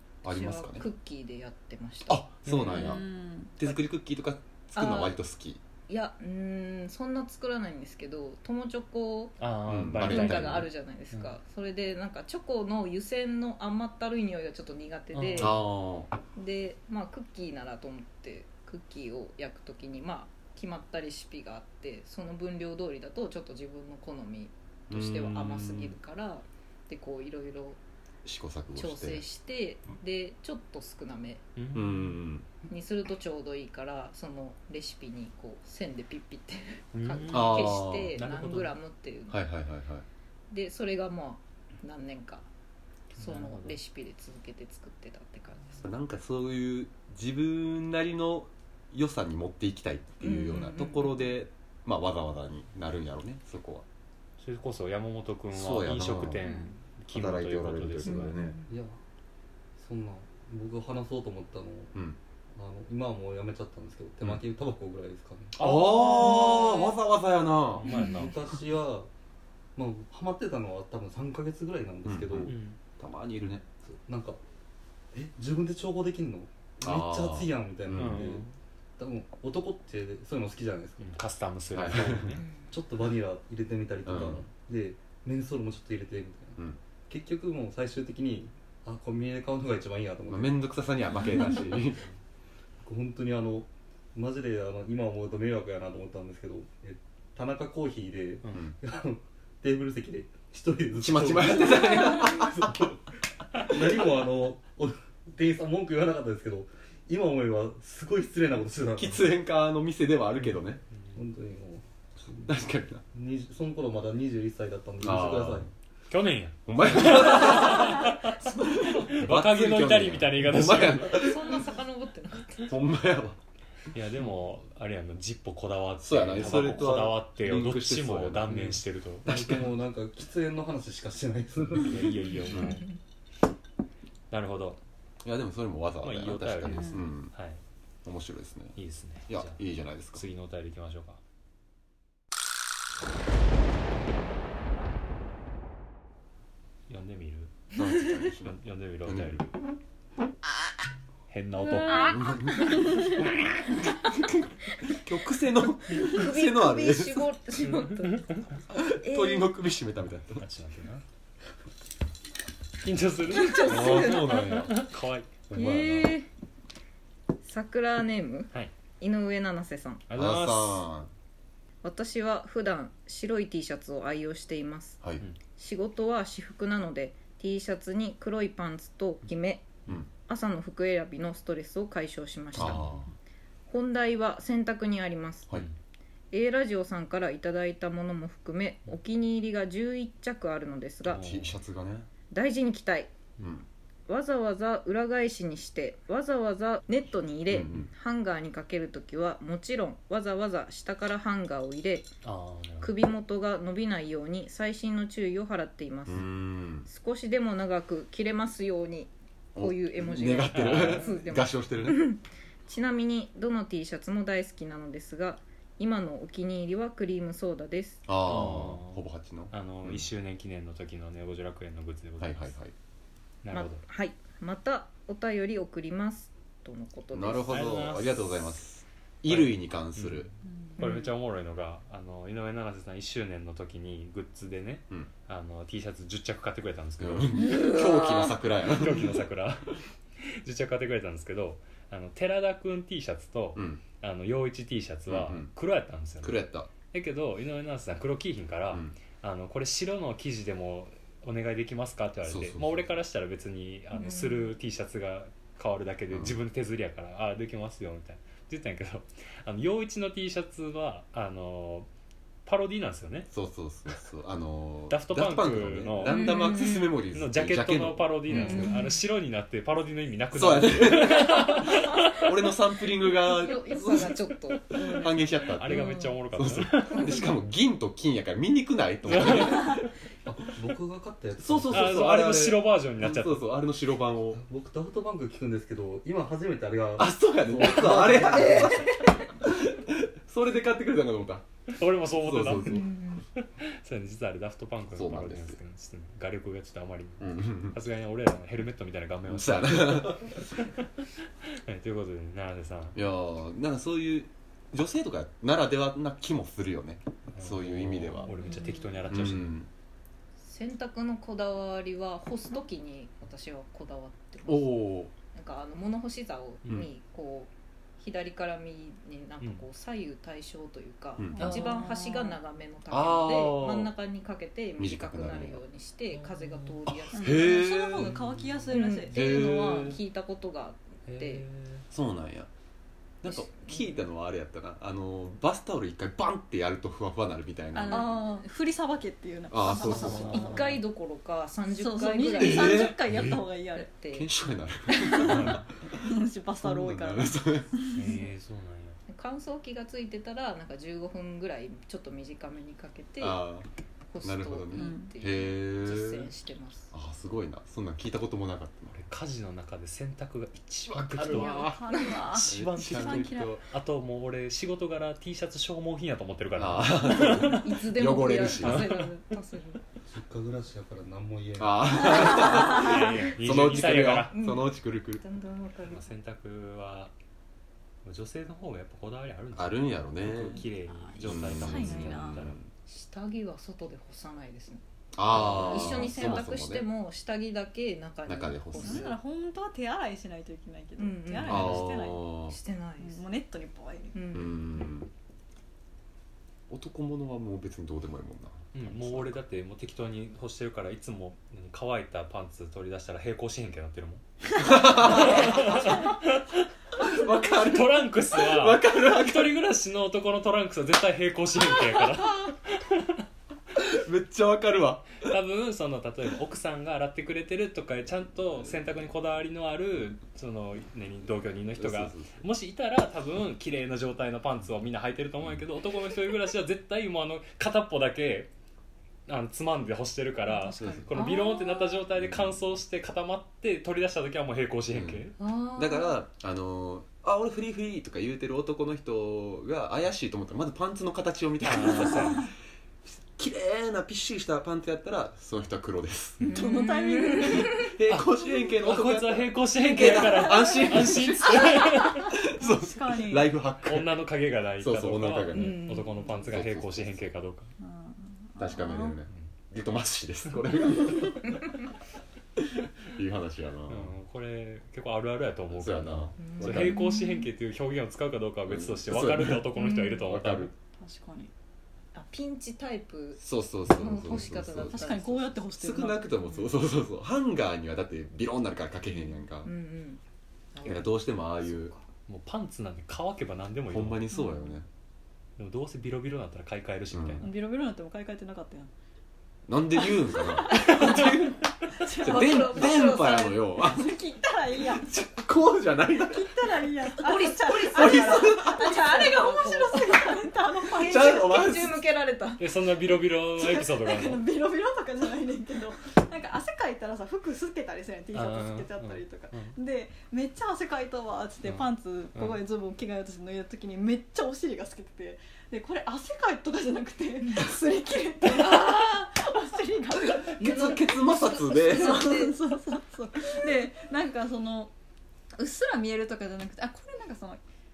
ありますか私ねはクッキーでやってましたあそうなんやうん手作りクッキーとか作るのは割と好きいやうーんそんな作らないんですけど友チョコああ、うんバレンタイ文ン化があるじゃないですか、それでなんかチョコの湯煎の甘ったるい匂いがちょっと苦手でうんああで、まあ、クッキーならと思ってクッキーを焼く時にまあ決まったレシピがあってその分量通りだとちょっと自分の好みとしては甘すぎるからでこういろいろ試行錯誤して調整してでちょっと少なめうんうんうんにするとちょうどいいからそのレシピにこう線でピッピってうんかあ消ーしてなるほど何グラムっていうのはいはいはいはいでそれがまあ何年かそなるのほどレシピで続けて作ってたって感じですなんかそういう自分なりの良さに持っていきたいっていうようなところで、まあわざわざになるんやろうねそこそれこそ山本君そうはやな飲食店勤務ということですが働いておられるということでねいやそんな僕話そうと思ったのはうんあの今はもうやめちゃったんですけど手巻きタバコぐらいですかね、ああわざわざやなうまいな、昔はまあハマってたのは多分3ヶ月ぐらいなんですけど、うんうんたまにいるねなんかえ自分で調合できんのめっちゃ熱いやんみたいなうんので、多分男ってそういうの好きじゃないですか、うんカスタムするはいみたいなねちょっとバニラ入れてみたりとか、でメンソールもちょっと入れてみたいな、うん結局もう最終的にあコンビニで買うのが一番いいやと思まあって、面倒くささには負けたし 本当にあのマジであの今思うと迷惑やなと思ったんですけどえ田中コーヒーで、あの テーブル席で一人でずっとちまちまやってたね何もあのお店員さん文句言わなかったですけど今思えばすごい失礼なことしてたな喫煙家の店ではあるけどね、本当にも確かになう20その頃まだ21歳だったんで許あーしてください 去年やお前 若気の至りみたいな言い方ほしてんまやそんな遡ってなかったほんまやわいやでもあれやなジッポこだわってそうやなタバコそれとはこだわってよリどンっクしてちそうやなも断念してると、僕もなんか喫煙の話しかして ないですいやいやいやもうなるほどいやでもそれもわざわざやな、まあいいお便り確かに、ですうねん、はい面白いですねいいですねいじゃやあいいじゃないですか次 のお便りいきましょうか読んでみるなんつっちゃいまし読んた読んでみるお便り変な音今日癖の癖のある首絞ってしまった鳥の首絞めたみたいなあちょっと待ってな緊張するあーそうなんやかわいいお前やなえー、桜ネーム、はい井上七瀬さんあありがとうございまさ私は普段白い T シャツを愛用していますんはい、ん仕事は私服なので T シャツに黒いパンツと決め、うん朝の服選びのストレスを解消しましあた本題は選択にあります、はい A ラジオさんからいただいたものも含めお気に入りが11着あるのですがー T シャツがね大事に着たいうんわざわざ裏返しにしてわざわざネットに入れ、うんうんハンガーにかけるときはもちろんわざわざ下からハンガーを入れすあーなるほど首元が伸びないように細心の注意を払っています、うーん少しでも長く切れますようにこういう絵文字願って ついてる合ます唱してるねちなみにどの T シャツも大好きなのですが今のお気に入りはクリームソーダですああほぼ八のはあの、うん1周年記念の時のネゴジ楽園のグッズでごいはざいいます、はいなるほど、まはいまたお便り送りますとのことですなるほどありがとうございます衣類に関するこれめっちゃおもろいのがあの井上七瀬さん1周年の時にグッズでね、うんあの T シャツ10着買ってくれたんですけど、うん狂気の桜やな狂気の桜 10着買ってくれたんですけどあの寺田君 T シャツと、うんあの陽一 T シャツはうんうん黒やったんですよね、黒やっただけど井上七瀬さん黒着いひんから、うんあのこれ白の生地でもお願いできますかって言われてそうそうそうまあ、俺からしたら別にあうのんする T シャツが変わるだけで、うん自分で手刷りやからああできますよみたいなって言ったんやけどあの陽一の T シャツはあのパロディなんですよねそうそうそうそうあのーダフトパンクのダね、ランダムアクセスメモリーズのジャケットのパロディなんですけうんどあの白になってパロディの意味なく そなうるやね俺のサンプリングがよ良さがちょっとうん半減しちゃったっていうあれがめっちゃおもろかそうっそたうでしかも銀と金やから見にくないと思ってあ僕が買ったやつそうそうあそうそうあれの白バージョンになっちゃったそうそうあれの白版を僕ダフトバンク聞くんですけど今初めてあれがあそうやねそうそうあれやねそれで買ってくれたんかと思った俺もそう思ってたそそうう そううんやね実はあれダフトパンクのパロディなんですけどちょっとね画力がちょっとあまりにうんうんさすがに俺らのヘルメットみたいな顔面うをんしそて、うは、やないということで奈良瀬さんいやーなんかそういう女性とかならではな気もするよねそういう意味では俺めっちゃ適当に洗っちゃうし、ん洗濯のこだわりは干す時に私はこだわってますおおなんかあの物干し竿うんにこう左から右になんかこう左右対称というか、うん一番端が長めの竹であー真ん中にかけて短くなるようにして短くな風るが通りやすうんくへーその方が乾きやすいらしい、っへてーいうのは聞いたことがへそうなんやなんか聞いたのはあれやったなあのバスタオル一回バンってやるとふわふわなるみたいなあの振りさばけっていうのあーそうそうそう1回どころかそう30そう回ぐ20らいえ30回やった方がいいやあってれ検証になるバスタロー多いからそ うなんだえそうなんや乾燥機がついてたらなんか15分ぐらいちょっと短めにかけて干あーすなといるほどねいってへいう実え践してますあーすごいなそんなん聞いたこともなかったな俺家事の中で洗濯が一番適ある当わある わ一番適一当番嫌いあともう俺仕事柄 T シャツ消耗品やと思ってるからあーいつでも汚れるし増やせる足 せる実家暮らしやから何も言えないあーそのうち来歳るやかよらうんそのうち来る来るだんだんわかる洗濯は女性の方がやっぱこだわりあるんじゃあるんやろね綺麗に状態保つんやっあーたら下着は外で干さないですねああ一緒に洗濯しても下着だけ中に中で干すなんなら本当は手洗いしないといけないけど、うん手洗いあなんかしてないもーしてないですうネットにポイううんん男物はもう別にどうでもいいもんなうんもう俺だってもう適当に干してるからいつも何乾いたパンツ取り出したら平行四辺形になってるもんわかるトランクスわはかる 一人暮らしの男のトランクスは絶対平行四辺形やからめっちゃわかるわ多分その例えば奥さんが洗ってくれてるとかちゃんと洗濯にこだわりのあるその何同居人の人がそうそうもしいたら多分綺麗な状態のパンツをみんな履いてると思うんやけど男の一人暮らしは絶対もうあの片っぽだけあのつまんで干してるからそうそうこのビローンってなった状態で乾燥して固まって取り出した時はもう平行四辺形、あーだからあのーあ俺フリーフリーとか言うてる男の人が怪しいと思ったらまずパンツの形を見 てください綺麗なピッシリしたパンツやったらその人は黒ですうんどのタイミ ングで平行四辺形のあこ男いやっつたはら平行四辺形だから安心安心っつっそう確かにライフハックて女の影がないかそどううかそう女の影がうねん男のパンツが平行四辺形かどうかうん確かめれるねリトマス紙ですこれいう話やな、うん、これ結構あるあるやと思うそうやなうんそう平行四辺形という表現を使うかどうかは別としてうん分かるって男の人はいると思わうかる確かにあピンチタイプそうそうそうそううん欲しかったな確かにこうやって干して少るななくともそうそうそうそうハンガーにはだってビロンになるからかけへんやんかう、んだからうどうしてもああいうもうパンツなんて乾けば何でもいいほんまににそうやよね、でもどうせビロビロだったら買い替えるしみたいな、ビロビロになっても買い替えてなかったやんなんで言うんかな切じゃあ電電波やのよあったらいいや ん切こうじゃないなったらいいやんポリスポリスあれあれが面白すぎた あのパンちゃうお前拳銃向けられたでそんなビロビロのエピソードがあ るのビロビロとかじゃないねんけどなんか汗かいたらさ服すけたりするやん T シャツすけちゃったりとかでめっちゃ汗かいたわっつってうんパンツここにズボン着替えようとして脱いだ時にめっちゃお尻が透けててでこれ汗かいとかじゃな くて擦り切れてお尻がケツ ケツ摩擦でそうそうそうそうでなんかそのうっすら見えるとかじゃなくてあこれなんかその